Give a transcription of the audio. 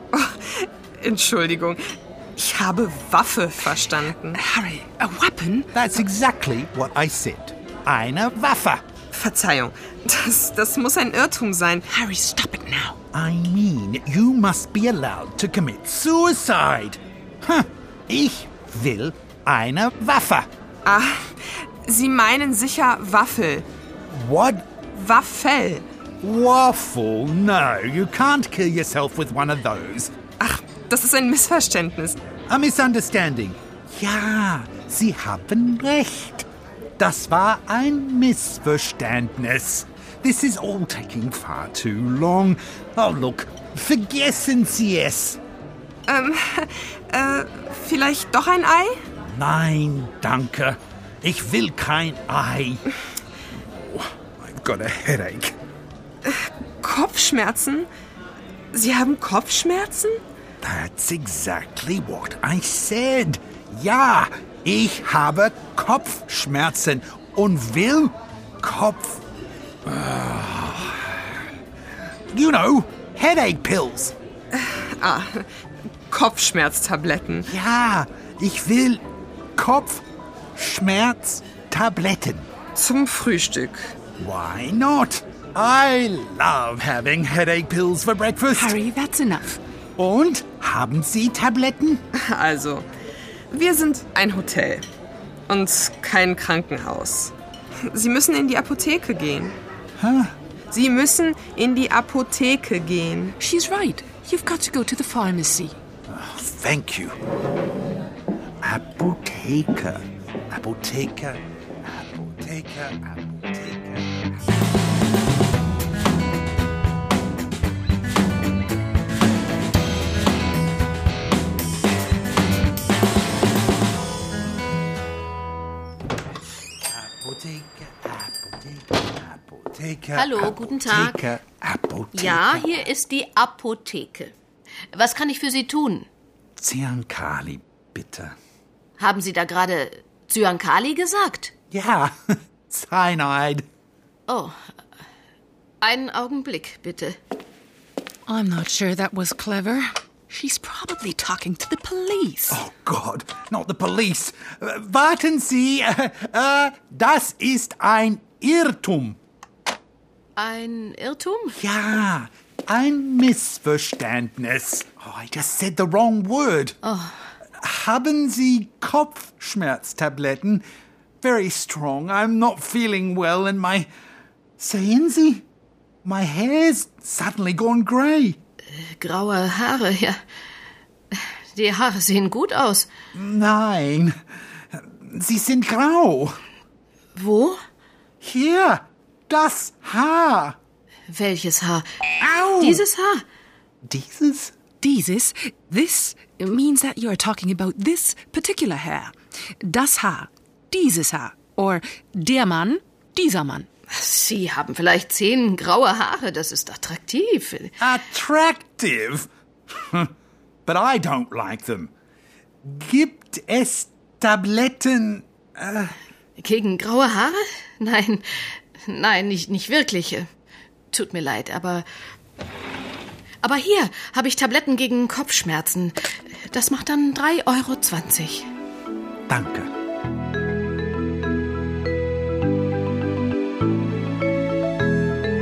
Entschuldigung. Ich habe Waffe verstanden. Harry, a weapon? That's exactly what I said. Eine Waffe. Verzeihung. Das, das muss ein Irrtum sein. Harry, stop it now. I mean, you must be allowed to commit suicide. Huh. Ich will eine Waffe. Ah, Sie meinen sicher Waffel. What? Waffel. Waffle? No, you can't kill yourself with one of those. Ach, das ist ein Missverständnis. A misunderstanding. Ja, Sie haben recht. Das war ein Missverständnis. This is all taking far too long. Oh, look, vergessen Sie es. Äh, vielleicht doch ein Ei? Nein, danke. Ich will kein Ei. Oh, I've got a headache. Kopfschmerzen? Sie haben Kopfschmerzen? That's exactly what I said. Ja, ich habe Kopfschmerzen und will Kopf. Ah. You know, headache pills. Kopfschmerztabletten. Ja, ich will Kopfschmerztabletten. Zum Frühstück. Why not? I love having headache pills for breakfast. Harry, that's enough. Und haben Sie Tabletten? Also, wir sind ein Hotel und kein Krankenhaus. Sie müssen in die Apotheke gehen. Sie müssen in die Apotheke gehen. She's right. You've got to go to the pharmacy. Thank you. Apotheke. Apotheke. Apotheke. Apotheke. Apotheke. Hallo, guten Tag. Apotheke, Apotheke. Ja, hier ist die Apotheke. Was kann ich für Sie tun? Zyankali, bitte. Haben Sie da gerade Zyankali gesagt? Ja, Cyanide. Oh, einen Augenblick, bitte. I'm not sure that was clever. She's probably talking to the police. Oh Gott, not the police. Äh, Warten Sie, äh, äh, das ist ein Irrtum. Ein Irrtum? Ja, ein Missverständnis. Oh, I just said the wrong word. Haben Sie Kopfschmerztabletten? Very strong. I'm not feeling well and my... Sehen Sie? My hair's suddenly gone grey. Graue Haare, ja. Die Haare sehen gut aus. Nein, Sie sind grau. Wo? Hier, das Haar. Welches Haar? Au! Dieses Haar. Dieses? Dieses, this means that you are talking about this particular hair. Das Haar, dieses Haar. Or der Mann, dieser Mann. Sie haben vielleicht zehn graue Haare, das ist attraktiv. Attractive. but I don't like them. Gibt es Tabletten? Gegen graue Haare? Nein, nein, nicht, nicht wirklich. Tut mir leid, aber. Aber hier habe ich Tabletten gegen Kopfschmerzen. Das macht dann 3,20 Euro. Danke.